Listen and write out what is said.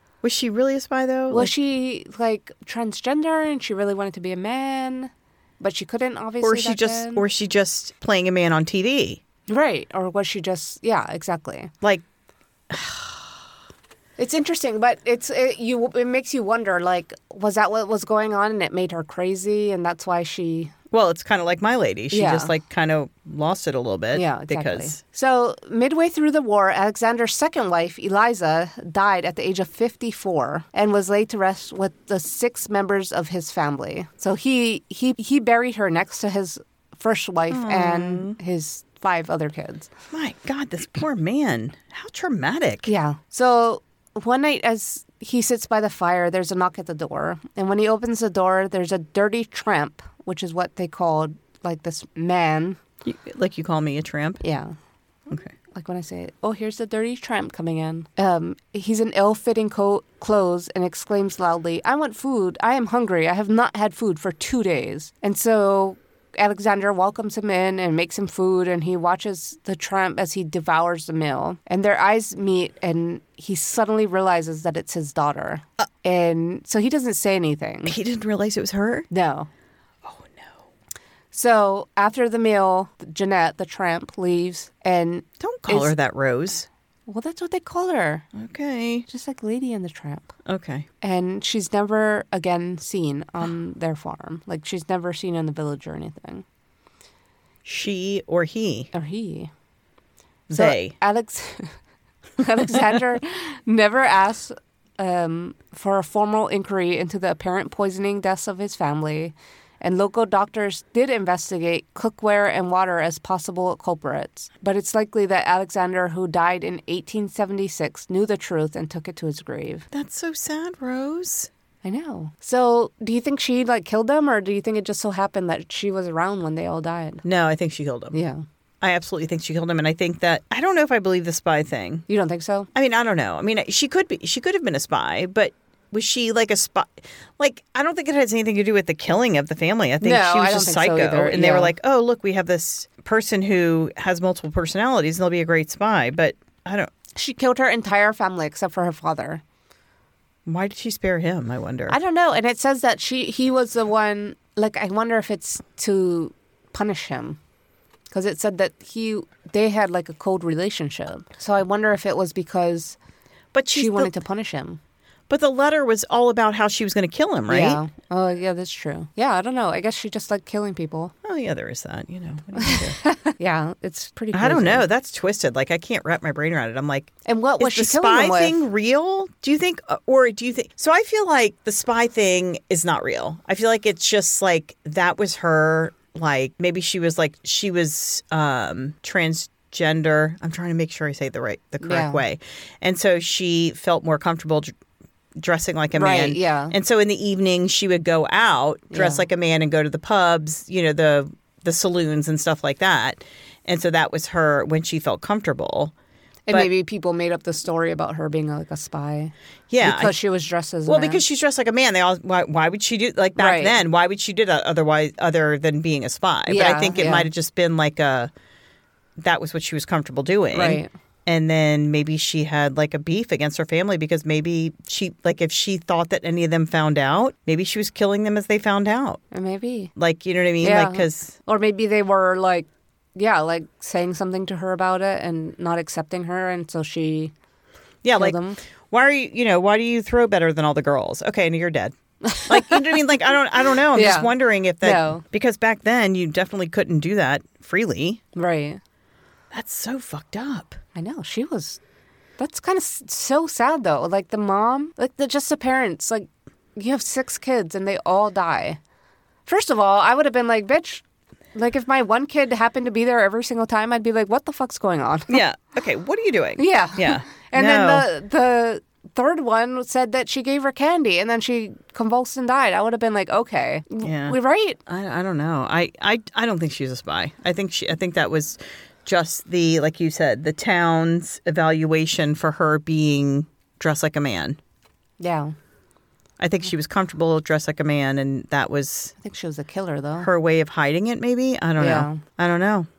Was she really a spy though? Was she like transgender and she really wanted to be a man, but she couldn't obviously? or she back just then? or she just playing a man on TV? right, or was she just yeah, exactly. Like It's interesting, but it's it, you. It makes you wonder, like, was that what was going on, and it made her crazy, and that's why she Well, it's kind of like my lady. She Yeah. just like kind of lost it a little bit. Yeah, exactly. Because so midway through the war, Alexander's second wife, Eliza, died at the age of 54 and was laid to rest with the six members of his family. So he he he buried her next to his first wife and his five other kids. my God, this poor man. How traumatic. Yeah. So one night, as he sits by the fire, there's a knock at the door. And when he opens the door, there's a dirty tramp, which is what they called like this man. You- like you call me a tramp. Yeah. Okay. like when I say, "Oh, here's the dirty tramp coming in." Um, he's in ill-fitting coat, clothes, and exclaims loudly, "I want food! I am hungry! I have not had food for two days!" And so Alexander welcomes him in and makes him food, and he watches the tramp as he devours the meal. And their eyes meet, and he suddenly realizes that it's his daughter. and so he doesn't say anything. He didn't realize it was her. No. Oh, no. So after the meal, Jeanette, the tramp, leaves, and Don't call Is- her that, Rose. well, that's what they call her. Okay. Just like Lady and the Tramp. Okay. And she's never again seen on their farm. Like, she's never seen in the village or anything. She or he. Or he. They. Alex Alexander never asked um, for a formal inquiry into the apparent poisoning deaths of his family, and local doctors did investigate cookware and water as possible culprits. But it's likely that Alexander, who died in 1876, knew the truth and took it to his grave. That's so sad, Rose. I know. So, do you think she like killed them, or do you think it just so happened that she was around when they all died? No, I think she killed him. Yeah, I absolutely think she killed him. And I think that, I don't know if I believe the spy thing. you don't think so? I mean, I don't know. I mean, she could be. She could have been a spy, but was she like a spy? Like, I don't think it has anything to do with the killing of the family. I think No, she I was don't just think so psycho, either, and they were yeah. like, "Oh, look, we have this person who has multiple personalities, and they'll be a great spy." But I don't. She killed her entire family except for her father. Why did she spare him? I wonder. I don't know. And it says that she he was the one. Like I wonder if it's to punish him, because it said that he they had like a cold relationship. So I wonder if it was because but she she's the- wanted to punish him. But the letter was all about how she was going to kill him, right? Yeah. Oh yeah, that's true. Yeah, I don't know. I guess she just liked killing people. Oh yeah, there is that. You know. What do you do? yeah, it's pretty. Crazy. I don't know. That's twisted. Like I can't wrap my brain around it. I'm like, And what was is she the killing spy him with? thing real? Do you think, uh, or do you think? So I feel like the spy thing is not real. I feel like it's just like that was her. Like maybe she was like she was um transgender. I'm trying to make sure I say it the right, the correct Yeah. way, and so she felt more comfortable. Dr- dressing like a Right, man yeah. and so in the evening she would go out dress Yeah. like a man and go to the pubs you know the the saloons and stuff like that and so that was her when she felt comfortable And but- maybe people made up the story about her being like a spy. Yeah, I- because she was dressed as a Well, man. because she's dressed like a man, they all why, why would she do like back Right. then? Why would she do that otherwise other than being a spy? but I Yeah, think it yeah. might have just been like a that was what she was comfortable doing, Right. And then maybe she had like a beef against her family because maybe she like if she thought that any of them found out, maybe she was killing them as they found out. maybe Like you know what I mean? Yeah. Like because Or maybe they were like, yeah, like saying something to her about it and not accepting her, and so she. yeah, Kill like them. why are you you know why do you throw better than all the girls? Okay, and you're dead. like you know what I mean? Like I don't I don't know. I'm Yeah. just wondering if that No. because back then you definitely couldn't do that freely. Right. That's so fucked up. I know she was. That's kind of s- so sad though. Like the mom, like the just the parents. Like you have six kids and they all die. First of all, I would have been like, bitch. Like if my one kid happened to be there every single time, I'd be like, what the fuck's going on? Yeah. Okay. What are you doing? Yeah. Yeah. and No. then the the third one said that she gave her candy and then she convulsed and died. I would have been like, okay. Yeah. We're right. I, I don't know. I, I I don't think she's a spy. I think she. I think that was just the like you said the town's evaluation for her being dressed like a man. Yeah. I think she was comfortable dressed like a man, and that was I think she was a killer though. her way of hiding it. Maybe I don't Yeah. know. I don't know.